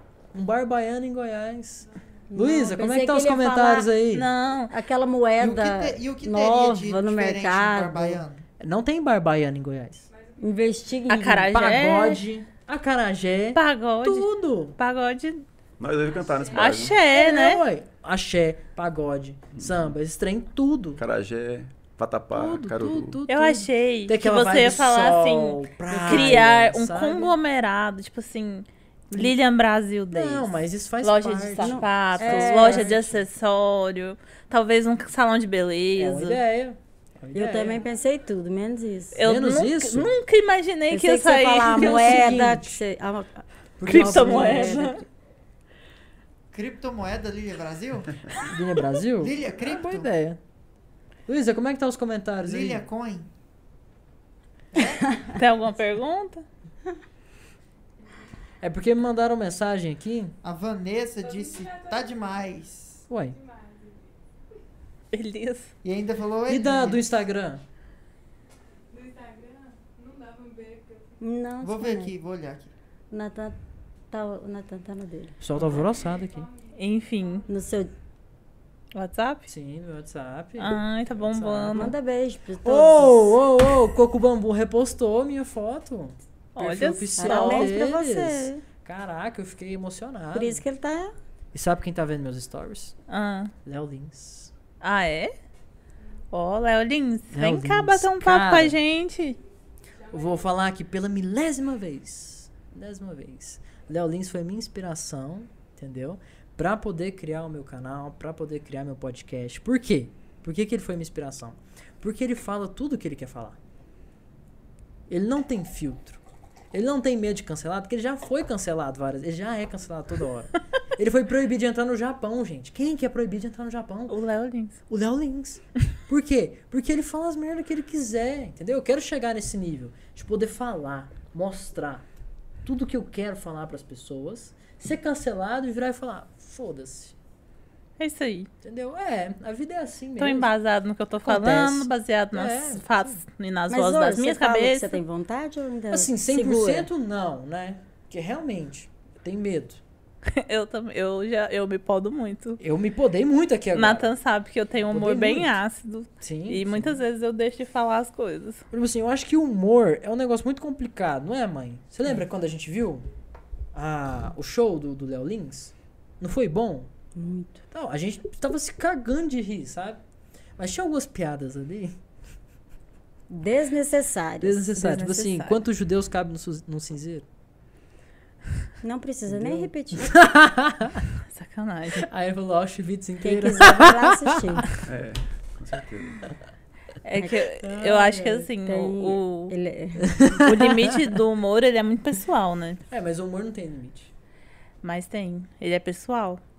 Um bar baiano em Goiás. Não, Luísa, como é pensei que tá os ele ia comentários falar, aí? Não, aquela E o que, moeda te- e o que teria nova de no diferente mercado. no barbaiano? Não tem bar baiano em Goiás. Investigue. Acarajé. Pagode, acarajé, É Pagode. tudo. Pagode. Nós devemos cantar nesse bar. viu? Axé, né? Não, ué. Axé, pagode, samba, esse trem, tudo. né? Carajé, Vatapá, tudo, Caruru. tudo, tudo. Eu achei Tem que aquela você ia vibe falar sol, assim, praia, criar um sabe? conglomerado, tipo assim, Lilian Brasil 10. Não, mas isso faz loja parte. de sapatos, É. loja de acessório, talvez um salão de É uma beleza. ideia. é uma Eu ideia. também pensei tudo, menos isso. Eu Menos nunca, isso? nunca imaginei Pensei que ia você ia sair. falar a que é o moeda, seguinte. que você- a- a- Porque Criptomoeda. Criptomoeda Lilia Brasil? Lília Brasil? Lilia É uma boa Cripto? ideia. Luísa, como é que tá os comentários aí? Lilia Coin? Tem alguma pergunta? É porque me mandaram mensagem aqui. A Vanessa disse, tá demais. Ué. Beleza. E ainda falou... E da, do Elinha. Instagram? No Instagram, não dava um beijo. porque eu- Não, Vou ver não. aqui, vou olhar aqui. O Natan tá, o Natan tá no dele. O pessoal tá alvoroçado aqui. Enfim, No seu. WhatsApp? Sim, no WhatsApp. Ai, tá bombando. Manda beijo pra todos. Ô, ô, ô, Coco Bambu repostou minha foto. Olha Perfil só. oficial. Parabéns pra deles. você. Caraca, eu fiquei emocionado. Por isso que ele tá. E sabe quem tá vendo meus stories? Ah, Léo Lins. ah, é? Ó, Léo Lins, vem Léo cá Lins, bater um papo com cara. a gente. Eu vou falar aqui pela milésima vez. Milésima vez. Léo Lins foi minha inspiração, entendeu? Pra poder criar o meu canal, pra poder criar meu podcast. Por quê? Por que, que ele foi minha inspiração? Porque ele fala tudo o que ele quer falar. Ele não tem filtro. Ele não tem medo de cancelar, porque ele já foi cancelado várias Ele já é cancelado toda hora. ele foi proibido de entrar no Japão, gente. Quem que é proibido de entrar no Japão? O Léo Lins. O Léo Lins. Por quê? Porque ele fala as merdas que ele quiser, entendeu? Eu quero chegar nesse nível de poder falar, mostrar tudo que eu quero falar pras pessoas, ser cancelado e virar e falar, foda-se. É isso aí. Entendeu? É, a vida é assim mesmo. Tô embasado no que eu tô Acontece. falando, baseado nos É, fatos e nas Mas vozes olha, das você minhas fala o que cabeças. Você tem vontade ou ainda. Assim, 100% né? segura? não, né? Porque realmente, eu tenho medo. Eu também, eu já, eu me podo muito. Eu me podei muito aqui agora. Nathan sabe que eu tenho um Podei humor bem muito. ácido Sim. e sim. muitas vezes eu deixo de falar as coisas. Tipo assim, eu acho que o humor é um negócio muito complicado, não é, mãe? Você lembra quando a gente viu a, o show do do Léo Lins? Não foi bom? Muito. Não, Então, a gente tava se cagando de rir, sabe? Mas tinha algumas piadas ali. Desnecessário. Desnecessárias. Tipo assim, Desnecessárias. quantos judeus cabem no, su- no cinzeiro? Não precisa nem repetir. Sacanagem. Aí ele falou Auschwitz Quem inteira. quiser vai lá assistir. É, com certeza. É que eu, eu acho que assim, Tem- o, o- Ele é- o limite do humor ele é muito pessoal, né? É, mas o humor não tem limite. Mas tem, ele é pessoal.